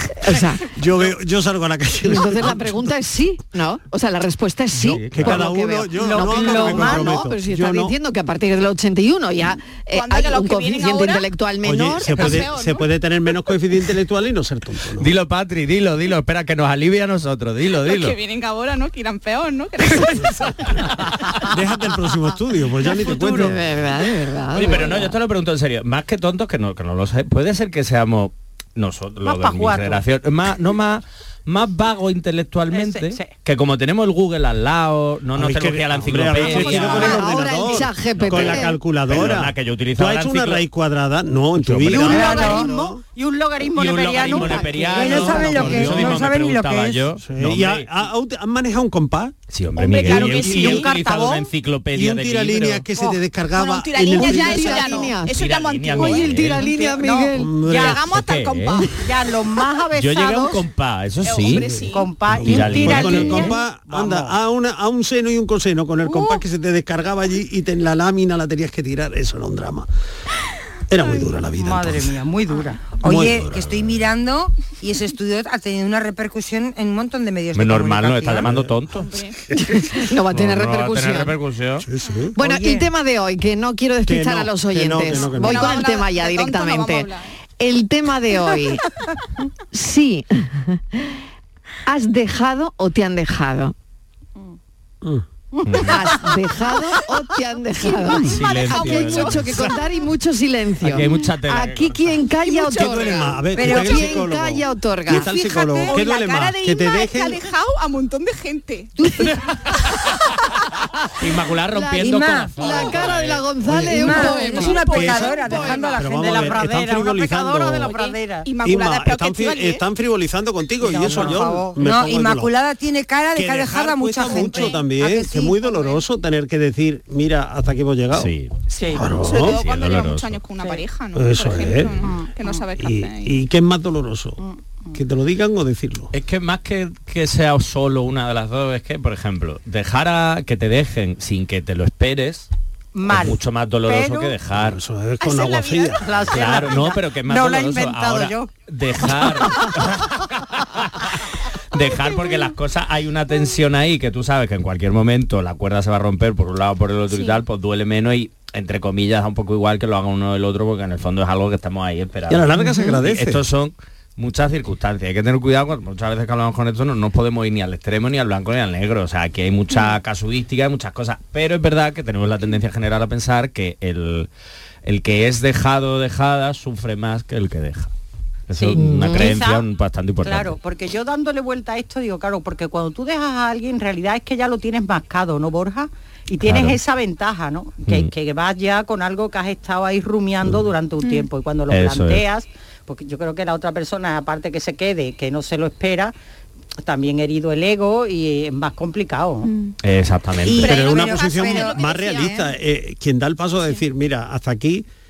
yo, veo, yo salgo a la calle. Entonces la pregunta es sí, ¿no? O sea, la respuesta es sí. que por cada lo que uno- veo. yo no, no hago lo que lo me más, comprometo. no, pero si Yo está no. diciendo que a partir del 81 ya eh, hay que los un que vienen coeficiente ahora- intelectual menor. Oye, se está puede, feo, ¿no? se puede tener menos coeficiente intelectual y no ser tonto. ¿no? Dilo, Patri, dilo, dilo. Espera, que nos alivia a nosotros. Dilo, Los dilo. que vienen ahora, ¿no? Que irán peor, ¿no? Que- Déjate el próximo estudio, pues ya ni te cuento. Oye, pero no, yo te lo pregunto en serio. Más que tontos, que no, que no lo sé. Puede ser que seamos nosotros, los Más de mi pajuatos. generación, más, no más más vago intelectualmente, Sí, sí. que como tenemos el Google al lado, no nos Habéis tenemos que- que ir a la hombre, habéis enciclopedia. crecido con el Ahora el ordenador, ChatGPT. con la Pero calculadora. la que yo ¿Tú utilizaba has la hecho una enciclo- raíz cuadrada? No, en Sí, tu hombre, vida. Y un Claro. logaritmo, y un logaritmo Y un neperiano. logaritmo neperiano. Que no saben lo que es, Eso no mismo me saben ni lo que preguntaba es. yo. Sí, No, y ha- hombre. ha- ha- ¿Han manejado un compás? Sí, hombre, Hombre, Miguel, claro y que he- sí. y he Un utilizado cartabón. una Y enciclopedia un de tiralíneas libros. que se te Bueno, descargaba un en tiralínea un- ya, eso ya no. Eso Tiralínea. ya muy Tiralínea, antiguo. Oye, el tiralínea, Miguel. Hombre, Llegamos hasta el ¿esto qué compás. es? Ya los más Yo llegué a un avesados, compás, eso Eh, sí. hombre, sí. compás, y un Tiralínea. Pues tira con el Tiralínea. compás, anda, a, una- a un seno y un coseno, con el compás que se te descargaba allí y te, la lámina la tenías que tirar, eso era un drama. Era muy dura la vida. Madre entonces. mía, muy dura. Muy Oye, dura. que estoy mirando y ese estudio ha tenido una repercusión en un montón de medios. de Normal, nos está comunicación. llamando tontos. No va a tener No, no va a repercusión. tener repercusión. Sí, sí. Bueno, Oye. el tema de hoy, que no quiero despistar Que no, a los que no, que oyentes. no, que no. Voy No con el vamos a tema hablar ya de tonto, no vamos a directamente. hablar. el tema de hoy. sí. ¿Has dejado o te han dejado? Mm. Mm. ¿Has dejado o te han dejado? Silencio, Aquí hay ¿verdad? mucho que contar y mucho silencio. Aquí hay mucha tela que Aquí cortar. quien calla ¿Qué duele más? otorga. A ver, ¿qué Pero tal el quien psicólogo? calla ¿Qué otorga. tal psicólogo? Hoy ¿Qué la duele cara más? de ¿Que te Inma es que ha dejen? dejado a un montón de gente. Inmaculada rompiendo Inma, corazones. La cara de la González es un Inma, poema. es una poema. pecadora, dejando a la Pero De gente. Vamos a la ver, están pradera, una frivolizando. pecadora de la Oye, pradera. Inmaculada, Inma, pero están, que fri- estoy aquí, ¿eh? están frivolizando contigo No, y eso por yo favor. me pongo No, de color. Inmaculada tiene cara de Que que ha dejado a mucha cuesta gente. mucho ¿A también, que que sí? es muy doloroso tener que decir, mira, hasta aquí hemos llegado. Sí. Sí. Claro. Sobre todo Sí, cuando es llevas doloroso. muchos años con una pareja, ¿no? Eso Por es. ejemplo, ¿no? Que no sabes qué ¿Y, hacer. y qué es más doloroso? ¿Que te lo digan o decirlo? Es que más que, que sea solo una de las dos, es que, por ejemplo, dejar a que te dejen sin que te lo esperes Mal. es mucho más doloroso Pero- que dejar. Eso es con Esa es agua la vida. fría. La hacía Claro, la no, vida. pero que es más No la he doloroso inventado ahora yo. dejar. dejar porque las cosas hay una tensión ahí que tú sabes que en cualquier momento la cuerda se va a romper por un lado por el otro y tal, pues duele menos y entre comillas da un poco igual que lo haga uno del otro porque en el fondo es algo que estamos ahí esperando. Y a la larga se agradece. Estos son muchas circunstancias. Hay que tener cuidado cuando muchas veces que hablamos con esto no nos podemos ir ni al extremo, ni al blanco, ni al negro. O sea, aquí hay Mm. mucha casuística, hay muchas cosas. Pero es verdad que tenemos la tendencia general a pensar que el, el que es dejado o dejada sufre más que el que deja. Eso Sí. es una Mm. creencia Quizá, bastante importante. Claro, porque yo dándole vuelta a esto digo, claro, porque cuando tú dejas a alguien, en realidad es que ya lo tienes mascado, ¿no, Borja? Y tienes Claro. esa ventaja, ¿no? Que, Mm. que vas ya con algo que has estado ahí rumiando durante un tiempo. Y cuando lo Eso es. planteas, porque yo creo que la otra persona, aparte que se quede, que no se lo espera, también herido el ego y es más complicado. ¿no? Mm. Exactamente. Y- pero Pero es una pero- posición pero- más realista. eh, quien da el paso de decir, mira, hasta aquí